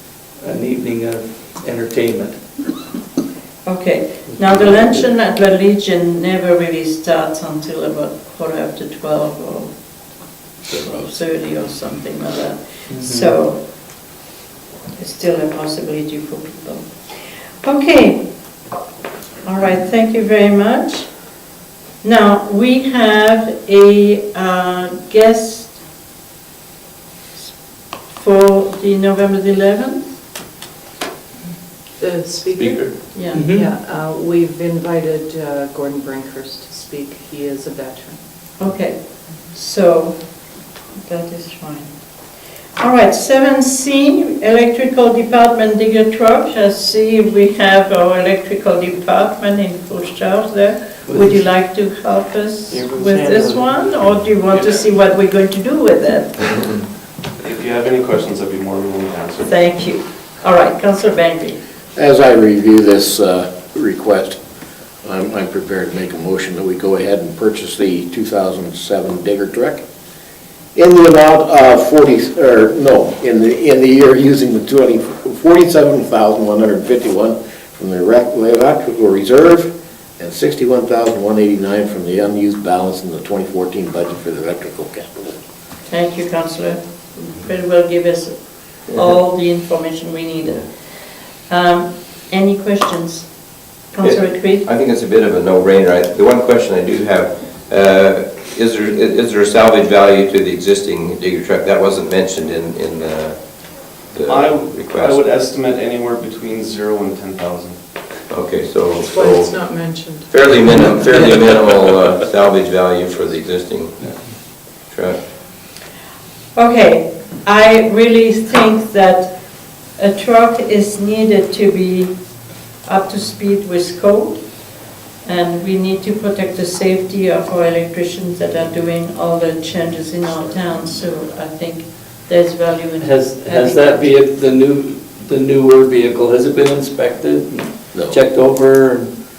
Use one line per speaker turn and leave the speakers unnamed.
an evening of entertainment.
okay. Now, the luncheon at the Legion never really starts until about quarter after 12 or 12:30 or something like that. So it's still a possibility for people. Okay, all right, thank you very much. Now, we have a uh, guest for the November the 11th?
The
Speaker.
speaker?
Yeah.
Mhm.
Yeah, uh, we've invited uh, Gordon Brinkhurst to speak. He is a veteran.
Okay, so that is fine. All right, seven C, electrical department digger truck. I see we have our electrical department in full charge there. Would you like to help us
Here goes
with this
Sandra.
one, or do you want to see what we're going to do with it?
If you have any questions, I'd be more than willing to answer.
Thank you. All right, Councilor Bentley.
As I review this uh, request, I'm I'm prepared to make a motion that we go ahead and purchase the 2007 Digger Trek in the amount of 40, or no, in the, in the year using the 20 47,151 from the rec- electrical reserve and 61,189 from the unused balance in the 2014 budget for the electrical capital.
Thank you, Councillor. Very well give us all the information we needed. Um, Any questions? Councillor Creed?
I think it's a bit of a no-brainer. I- The one question I do have, uh, is there, is there a salvage value to the existing digger truck? That wasn't mentioned in, in the the
I, I would
request.
estimate anywhere between zero and 10,000.
Okay, so,
That's why
Oh,
it's
so
not mentioned.
fairly minimal, fairly minimal uh, salvage value for the existing truck.
Okay, I really think that a truck is needed to be up to speed with code, and we need to protect the safety of our electricians that are doing all the changes in our town, so I think there's value in.
Has,
having-
has that vehicle, the new, the newer vehicle, has it been inspected?
No.
Checked over? and-